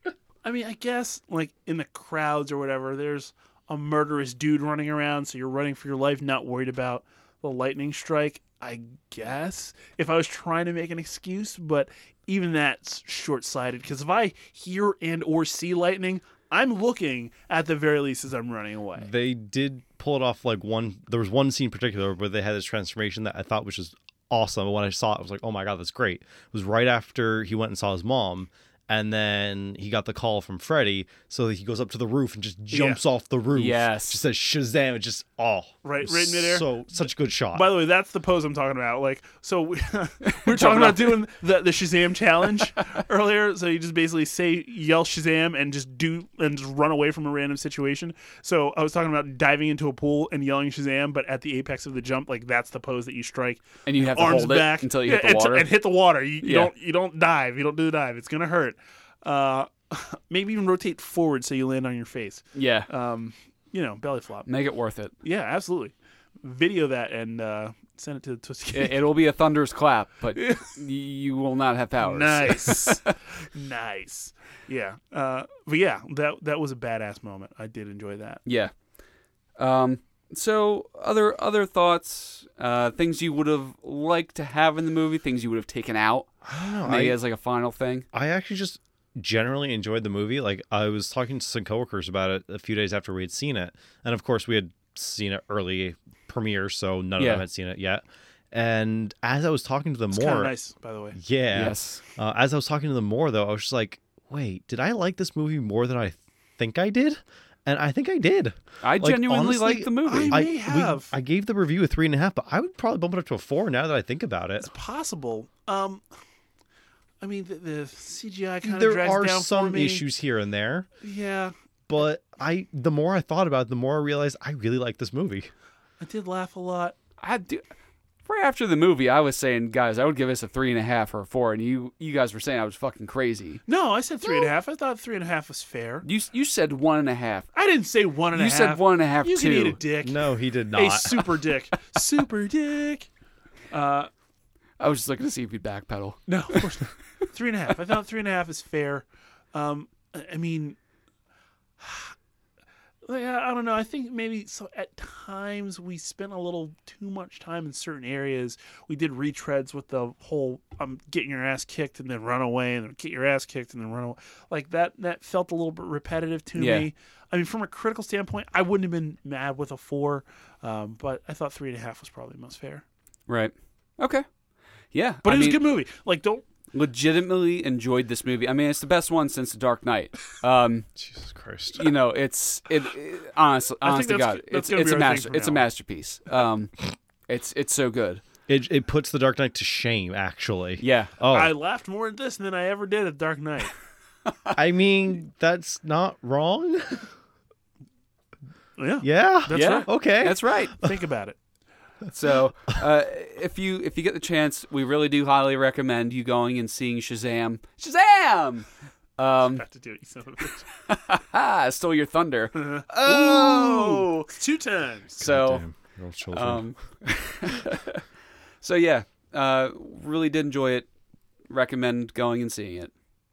I mean, I guess like in the crowds or whatever, there's a murderous dude running around, so you're running for your life, not worried about the lightning strike. I guess if I was trying to make an excuse, but even that's short-sighted because if I hear and or see lightning, I'm looking at the very least as I'm running away. They did pull it off. Like one, there was one scene in particular where they had this transformation that I thought was just awesome. And when I saw it, I was like, oh my god, that's great. It was right after he went and saw his mom. And then he got the call from Freddy, so he goes up to the roof and just jumps off the roof. Yes. just says Shazam! It just oh, Right- it was right in midair. So such a good shot. By the way, that's the pose I'm talking about. Like, so we, we were talking about doing the, the Shazam challenge earlier. So you just basically say, yell Shazam and just do, and just run away from a random situation. So I was talking about diving into a pool and yelling Shazam, but at the apex of the jump, like that's the pose that you strike. And you have to Arms hold back it until you Yeah, hit the it's- water. And hit the water. You, you Yeah. don't, you don't dive. You don't do the dive. It's going to hurt. Uh, maybe even rotate forward so you land on your face. yeah. Um, you know, belly flop. Make it worth it. Yeah, absolutely. Video that and uh, send it to the Twisted Kid. it. It'll be a thunderous clap, but y- you will not have powers. Nice, nice. Yeah, uh, but yeah, that that was a badass moment. I did enjoy that. Yeah. Um. So other other thoughts, uh, things you would have liked to have in the movie, things you would have taken out, I don't know, I- maybe as like a final thing. I actually just generally enjoyed the movie. Like I was talking to some coworkers about it a few days after we had seen it, and of course we had seen it early premiere, so none of Yeah. them had seen it yet. And as I was talking to them It's kind more, of nice, by the way. yeah, Yes. uh, as I was talking to them more though, I was just like, wait, did I like this movie more than I think I did? And I think I did. I Like, genuinely honestly, like the movie. I- may have. I gave the review a three and a half, but I would probably bump it up to a four now that I think about it. It's possible. Um, I mean, the, the CGI kind of There drags are down for some me. issues here and there. Yeah, but I the more I thought about it, the more I realized I really like this movie. I did laugh a lot. I do. Right after the movie, I was saying, guys, I would give this a three and a half or a four, and you you guys were saying I was fucking crazy. No, I said three and a half. I thought three and a half was fair. You you said one and a half. I didn't say one and a You half. said one and a half You too. can eat a dick. No, he did a not. super dick. super dick. Uh, I was just looking to see if you'd backpedal. No, of course not. three and a half. I thought three and a half is fair. Um, I I mean, like, I I don't know. I think maybe so. At times we spent a little too much time in certain areas. We did retreads with the whole "I'm getting your ass kicked" and then run away, and then get your ass kicked and then run away. Like that. That felt a little bit repetitive to Yeah. me. I mean, from a critical standpoint, I wouldn't have been mad with a four, um, but I thought three and a half was probably most fair. Right. Okay. Yeah. But I it was mean, a good movie. Like, don't legitimately enjoyed this movie. I mean, it's the best one since The Dark Knight. Um, Jesus Christ. you know, it's it, it honestly, I honest think to that's- God, that's it's gonna it's be a our thing master, from it's now a on. masterpiece. Um, it's it's so good. It it puts the Dark Knight to shame, actually. Yeah. Oh, I I, laughed more at this than I ever did at Dark Knight. mean that's not wrong. Yeah. yeah. That's yeah. right. Okay. That's right. Think about it. So, uh, if you if you get the chance, we really do highly recommend you going and seeing Shazam. Shazam! Um, Got to do it, you son of a bitch. I stole your thunder. Oh, Two times. so Damn, little children. um, so yeah, uh, really did enjoy it. Recommend going and seeing it.